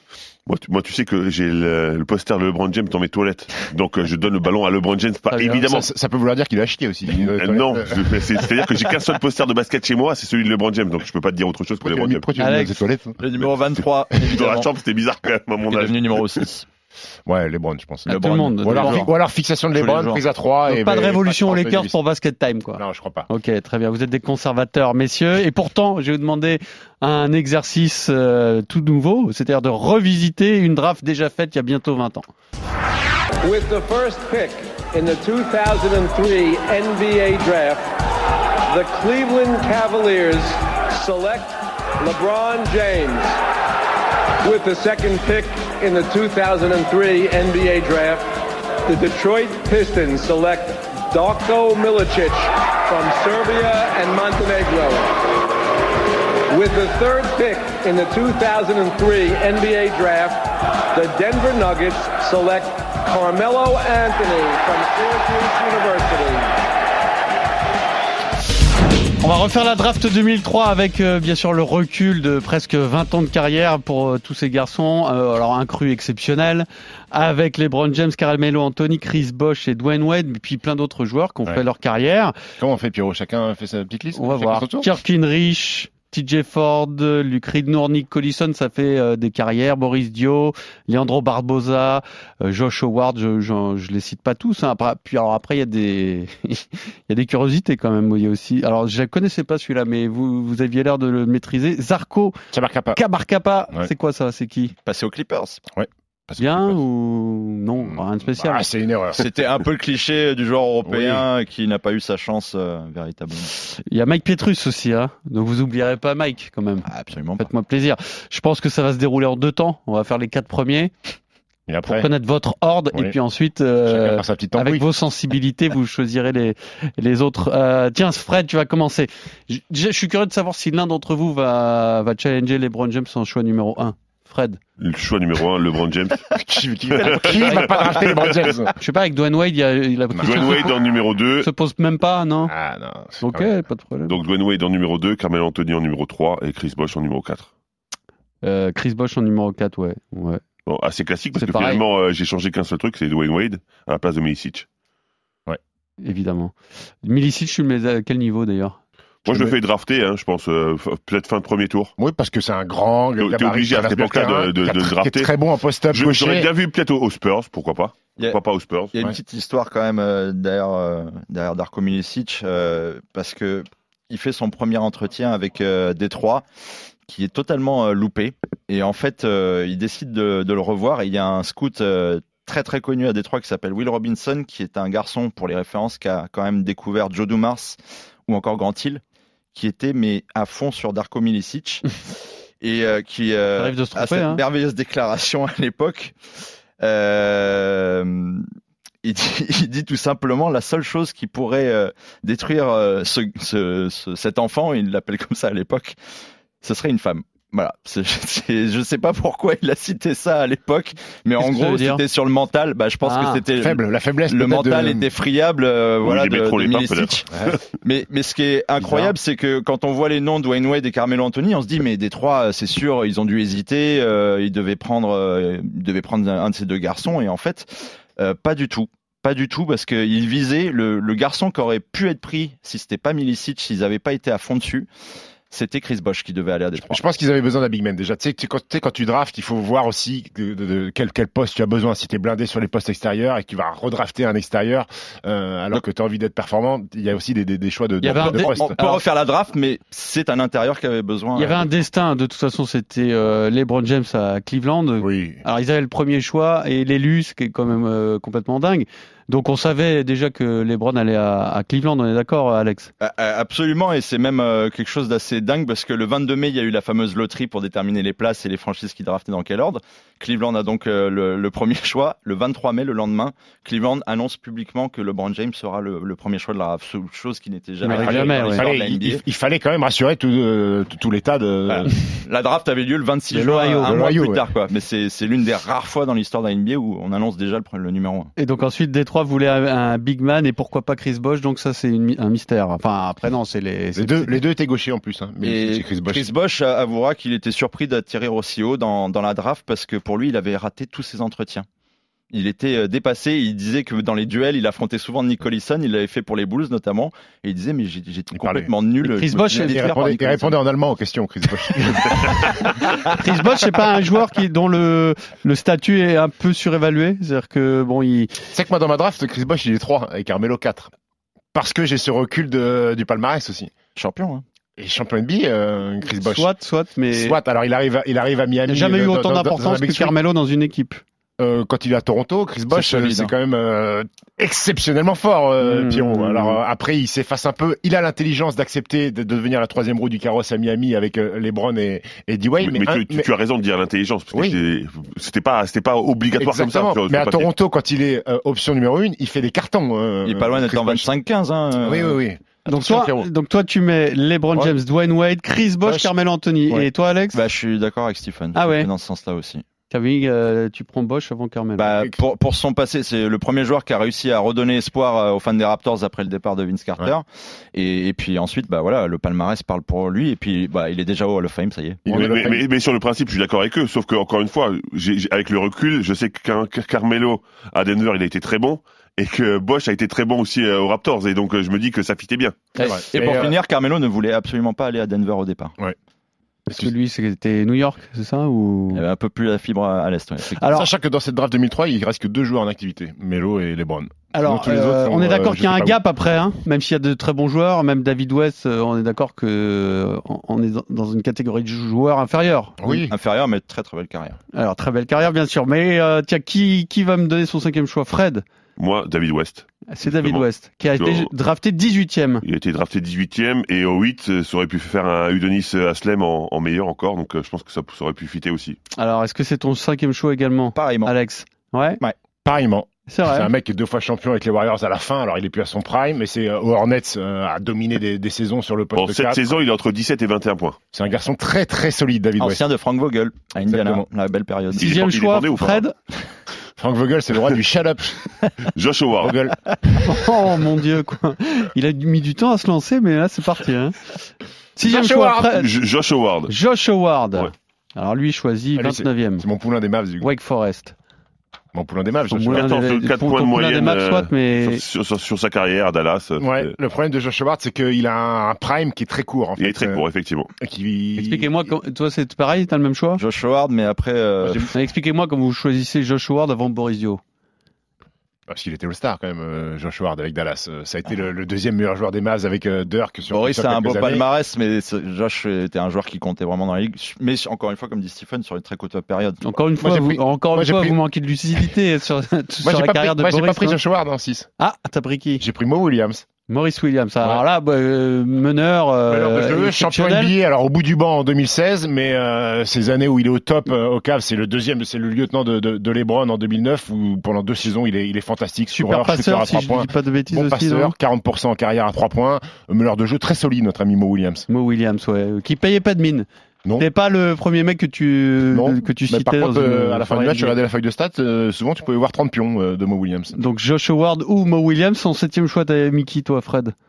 Moi tu, moi, tu sais que j'ai le, le poster de LeBron James dans mes toilettes. Donc, euh, je donne le ballon à LeBron James, pas, Ah, bien, évidemment. ça, ça- ça peut vouloir dire qu'il a acheté aussi. Euh, non, je- c'est- c'est-à-dire que j'ai qu'un seul poster de basket chez moi, c'est celui de LeBron James, donc je peux pas te dire autre chose que LeBron James. Pourquoi tu Alex. as des toilettes Le numéro 23, Dans la évidemment, chambre, c'était bizarre quand même à qui mon est âge. devenu numéro 6. Ouais, les Browns, je pense. à tout LeBron. le monde. Ou alors, Tous les fi- ou alors fixation de Tous les les Browns, jours. prise à 3. Donc, et pas de et- révolution aux Eh ben, pas de Lakers Davis. pour Basket Time quoi. Non, je crois pas. Ok, très bien. Vous êtes des conservateurs, messieurs. Et pourtant, je vais vous demander un exercice euh, tout nouveau, c'est-à-dire de revisiter une draft déjà faite il y a bientôt 20 ans. With the first pick in the 2003 NBA draft, the Cleveland Cavaliers select LeBron James. With the second pick in the 2003 NBA draft, the Detroit Pistons select Darko Milicic from Serbia and Montenegro. With the third pick in the 2003 NBA draft, the Denver Nuggets select Carmelo Anthony from Syracuse University. On va refaire la draft 2003 avec euh, bien sûr le recul de presque 20 ans de carrière pour euh, tous ces garçons. Euh, alors un cru exceptionnel avec les LeBron James, Carmelo Anthony, Chris Bosh et Dwayne Wade, et puis plein d'autres joueurs qui ont Ouais. fait leur carrière. Comment on fait, Pierrot Chacun fait sa petite liste On va Chacun voir. son tour Kirk Hinrich, TJ Ford, Luc Ridnour, Nick Collison, ça fait euh, des carrières. Boris Dio, Leandro Barbosa, euh, Josh Howard, je, je, je les cite pas tous. hein. Après, puis alors après, il y a des, il y a des curiosités quand même. Il y a aussi. Alors, je ne connaissais pas celui-là, mais vous, vous aviez l'air de le maîtriser. Zarco Ça marquera pas. Kabarkapa, Ah, Ouais. c'est quoi ça C'est qui Passé aux Clippers. Parce que- Bien ou non Rien de spécial. Ah, c'est une erreur. C'était un peu le cliché du joueur européen qui n'a pas eu sa chance euh, véritablement. Il y a Mike Pietrus aussi, hein. Donc vous oublierez pas Mike quand même. Ah, bah. absolument pas. Faites-moi plaisir. Je pense que ça va se dérouler en deux temps. On va faire les quatre premiers. Et pour après, connaître votre horde Oui. et puis ensuite euh, chacun faire sa petite avec tambouille. vos sensibilités vous choisirez les les autres Euh, tiens Fred tu vas commencer J- déjà, je suis curieux de savoir si l'un d'entre vous va va challenger LeBron James en choix numéro 1 Fred Le choix numéro 1, LeBron James. Qui qui- qui va pas drafter les Browns James je sais pas avec Dwayne Wade il y a, il a la question Dwayne Wade euh, en numéro 2. se pose même pas non Ah non. c'est ok quand même- pas de problème Donc Dwayne Wade en numéro 2, Carmelo Anthony en numéro 3 et Chris Bosh en numéro 4. Euh, Chris Bosh en numéro 4 ouais ouais Bon, assez classique parce C'est que pareil. finalement euh, j'ai changé qu'un seul truc, c'est Dwayne Wade à la place de Milicic. évidemment Milicic je le mets à quel niveau d'ailleurs Moi je le mets- fais drafter, hein, je pense euh, f- peut-être fin de premier tour. Oui, parce que c'est un grand. T'es- t'es gabarit, obligé à traverse cette époque-là de- le terrain, de- qui a- de qui est drafter. très bon en post-up Je- J'aurais gaucher. bien vu peut-être aux, aux Spurs, pourquoi pas Il y a- Pourquoi pas aux Spurs Il y a Ouais. une petite histoire quand même euh, derrière, euh, derrière Darko Milicic, euh, parce que il fait son premier entretien avec euh, Détroit, qui est totalement euh, loupé. Et en fait, euh, il décide de, de le revoir. Et il y a un scout euh, très très connu à Détroit qui s'appelle Will Robinson, qui est un garçon, pour les références, qui a quand même découvert Joe Dumars ou encore Grant Hill, qui était mais à fond sur Darko Milicic. Et euh, qui euh, Ça arrive de se à tromper, cette hein. merveilleuse déclaration à l'époque. Euh, il, dit, il dit tout simplement la seule chose qui pourrait euh, détruire euh, ce, ce- ce- cet enfant, il l'appelle comme ça à l'époque, ce serait une femme. Voilà, c'est- c'est- je sais pas pourquoi il a cité ça à l'époque, mais en que ça veut gros dire c'était sur le mental. Bah, je pense Ah. que c'était Faible, la faiblesse le peut-être mental de- était friable, euh, voilà, il de, aimait trop de les parts, Milicic. mais, mais ce qui est incroyable, c'est que quand on voit les noms de Wayne Wade et Carmelo Anthony, on se dit mais des trois, euh, c'est sûr, ils ont dû hésiter, euh, ils devaient prendre, euh, ils devaient prendre un un de ces deux garçons, et en fait, euh, pas du tout. Pas du tout, parce qu'ils visaient le, le garçon qui aurait pu être pris si c'était pas Milicic, s'ils n'avaient pas été à fond dessus. C'était Chris Bosch qui devait aller à des trois. Je pense qu'ils avaient besoin d'un big man déjà. Tu sais, tu- quand, tu sais, quand tu draftes, il faut voir aussi de, de- de quel, quel poste tu as besoin. Si tu es blindé sur les postes extérieurs et que tu vas redrafter un extérieur euh, alors que tu as envie d'être performant, il y a aussi des, des- des choix de, Il y avait de- un de dé- postes. On peut Alors- refaire la draft, mais c'est un intérieur qui avait besoin. Il y avait un destin. De toute façon, c'était euh, LeBron James à Cleveland. Oui. Alors, ils avaient le premier choix et l'élu, ce qui est quand même euh, complètement dingue. Donc, on savait déjà que LeBron allait à, à Cleveland. On est d'accord, Alex A- a- Euh, Absolument, et c'est même euh, quelque chose d'assez dingue parce que le 22 mai, il y a eu la fameuse loterie pour déterminer les places et les franchises qui draftaient dans quel ordre. Cleveland a donc euh, le, le premier choix. Le 23 mai, le lendemain, Cleveland annonce publiquement que LeBron James sera le, le premier choix de la draft, chose qui n'était jamais Il n'arrive arrivée jamais, dans ouais. Il l'histoire de la fallait, il- NBA. il- il fallait quand même rassurer tout, euh, tout- tout l'état de. Voilà. La draft avait lieu le 26 De juin, l'Ohio, un de mois l'Ohio, plus ouais. tard. Quoi. Mais c'est c'est l'une des rares fois dans l'histoire de la NBA où on annonce déjà le, pre- le numéro 1. Et donc, ensuite, Détroit voulait un, un big man et pourquoi pas Chris Bosh. Donc, ça, c'est une mi- un mystère. Enfin, après, non, c'est les. Les c'est- deux, les deux étaient gauchers en plus, hein, mais c'est Et Chris Bosh. avouera qu'il était surpris d'attirer aussi haut dans, dans la draft parce que pour lui, il avait raté tous ses entretiens. Il était euh, dépassé. Il disait que dans les duels, il affrontait souvent Nick Collison. Il l'avait fait pour les Bulls notamment. Et il disait mais j'ai- j'étais Il complètement nul. Chris Je me Bosh, faisais il Il détruire par répondait, Nick il Collison. répondait en allemand aux questions, Chris Bosh. Chris Bosh, c'est pas un joueur qui, dont le, le statut est un peu surévalué. C'est-à-dire que, bon, il. C'est que moi, dans ma draft, Chris Bosh, il est 3 et Carmelo 4. Parce que j'ai ce recul de, du palmarès aussi. Champion. hein. Et champion NBA, euh, Chris Bosh. Soit, soit, mais. Soit, alors il arrive, à, il arrive à Il Miami. n'y a jamais euh, eu dans- autant dans- dans- dans un d'importance Big que Three. Carmelo dans une équipe. Euh, quand il est à Toronto, Chris Bosh, solide, euh, c'est hein. quand même euh, exceptionnellement fort, euh, Mmh, Pierrot. mmh, Alors mmh. euh, après, il s'efface un peu. Il a l'intelligence d'accepter de de devenir la troisième roue du carrosse à Miami avec euh, LeBron et, et D-Wade. mais mais un- tu, tu- tu as raison de dire l'intelligence, parce que Oui. j'ai- c'était pas, c'était pas obligatoire comme ça. Exactement. sur- mais sur à le papier. Toronto, quand il est euh, option numéro une, il fait des cartons. euh, Il est pas loin d'être Chris en Bosh. 25-15. hein. Oui, euh. oui, oui. Donc Attention, toi, Pierrot. donc toi, tu mets LeBron Ouais. James, Dwayne Wade, Chris Bosh, Bosh. Carmelo Anthony. Ouais. Et toi, Alex Bah, je suis d'accord avec Stephen. Ah ouais. Dans ce sens-là aussi. T'as vu, euh, tu prends Bosh avant Carmelo. Bah, pour, pour son passé, c'est le premier joueur qui a réussi à redonner espoir euh, aux fans des Raptors après le départ de Vince Carter. Et, et puis ensuite, bah voilà, le palmarès parle pour lui. Et puis, bah, il est déjà au Hall of Fame, ça y est. Il Mais, est- mais- mais- mais sur le principe, je suis d'accord avec eux. Sauf que encore une fois, j'ai- j'ai- avec le recul, je sais que Car- Car- Carmelo à Denver, il a été très bon, et que Bosch a été très bon aussi euh, aux Raptors. Et donc, euh, je me dis que ça fitait bien. C'est vrai. Et Mais, pour euh, finir, Carmelo ne voulait absolument pas aller à Denver au départ. Parce que lui, c'était New York, c'est ça ou Il Euh, avait un peu plus la fibre à à l'est. ouais, effectivement. Alors, Sachant que dans cette draft 2003, il reste que deux joueurs en activité, Melo et LeBron. alors tous les euh, autres sont, on est d'accord euh, qu'il y a un je sais pas gap après, hein, même s'il y a de très bons joueurs, même David West, euh, on est d'accord que euh, on- on est dans- dans une catégorie de joueurs inférieurs. Ah, Oui. Inférieur, mais très très belle carrière. Alors très belle carrière, bien sûr. Mais euh, tiens, qui qui va me donner son cinquième choix Fred. Moi, David West, C'est David Exactement. West, qui a été Yo. drafté 18e. il a été drafté 18e et au 8, euh, ça aurait pu faire un Udonis Aslem en, en meilleur encore. Donc, euh, je pense que ça, ça aurait pu fitter aussi. Alors, est-ce que c'est ton cinquième choix également, Pareillement. Ah, Alex Ouais, Pareillement. c'est C'est vrai. un mec qui est deux fois champion avec les Warriors à la fin, alors il est plus à son prime, mais c'est euh, aux Hornets euh, à dominer des, des saisons sur le poste Bon, cette 4. saison, il est entre 17 et 21 points. C'est un garçon très très solide, Oh, David West. Ancien de Frank Vogel à Indiana. Exactement. La belle période. Il est Sixième pas- il est choix, bandé ou pas Fred. Frank Vogel, c'est le roi du shut up. Josh Howard. Vogel. Oh mon dieu, quoi. Il a mis du temps à se lancer, mais là c'est parti. Hein. Sixième Josh choix, Howard. Fred. J- Josh Howard. Josh Howard. Ouais. Alors lui il choisit Ah, lui, 29e. C'est mon poulain des Mavs, Hugo. Wake Forest. Mon poulain des Mavs. Ton Josh moulin Howard. des- 14, des- 4 pour- points de pour l'un des moyenne maps, soit, euh, mais- sur, sur- sur sa carrière à Dallas. euh, Ouais, euh, le problème de Josh Howard, c'est qu'il a un prime qui est très court. En Il fait, est très euh, court, effectivement. qui- Expliquez-moi, quand- toi c'est pareil, t'as le même choix Josh Howard, mais après. euh, Moi, j'aime- Expliquez-moi comment vous choisissez Josh Howard avant Boris Dio. Parce qu'il était le star quand même, euh, Josh Howard avec Dallas. Euh, Ça a été le, le deuxième meilleur joueur des Mavs avec euh, Dirk sur Boris sur a un beau quelques années. palmarès, mais c'est- Josh était un joueur qui comptait vraiment dans la ligue. Mais encore une fois, comme dit Stephen, sur une très courte période. Encore une fois, j'ai vous, pris- encore moi, une j'ai fois pris- vous manquez de lucidité sur, sur Moi, j'ai la pas carrière pris, moi, de j'ai Boris. pas pris hein. Josh Howard en 6. Ah, t'as pris qui J'ai pris Mo Williams. Maurice Williams. Alors Ouais. là, bah, euh, meneur, euh, Alors, de jeu, champion exceptionnel. NBA, alors au bout du banc en 2016, mais euh, ces années où il est au top euh, au cave, c'est le deuxième, c'est le lieutenant de, de, de LeBron en 2009 où pendant deux saisons il est, il est fantastique, super scoreur, shooter passeur, à si trois je points, dis pas de bêtises bon aussi. hein. non passeur, 40% Euh, en carrière à trois points, meneur de jeu très solide notre ami Mo Williams. Mo Williams, ouais, euh, qui payait pas de mine. Non. T'es pas le premier mec que tu, Non. Euh, que tu Mais citais par contre, dans une- euh, à la fin du soirée match, je NBA. regardais la feuille de stats. euh, souvent, tu pouvais voir 30 pions euh, de Mo Williams. Donc Josh Howard ou Mo Williams, son septième choix, t'avais mis qui toi, Fred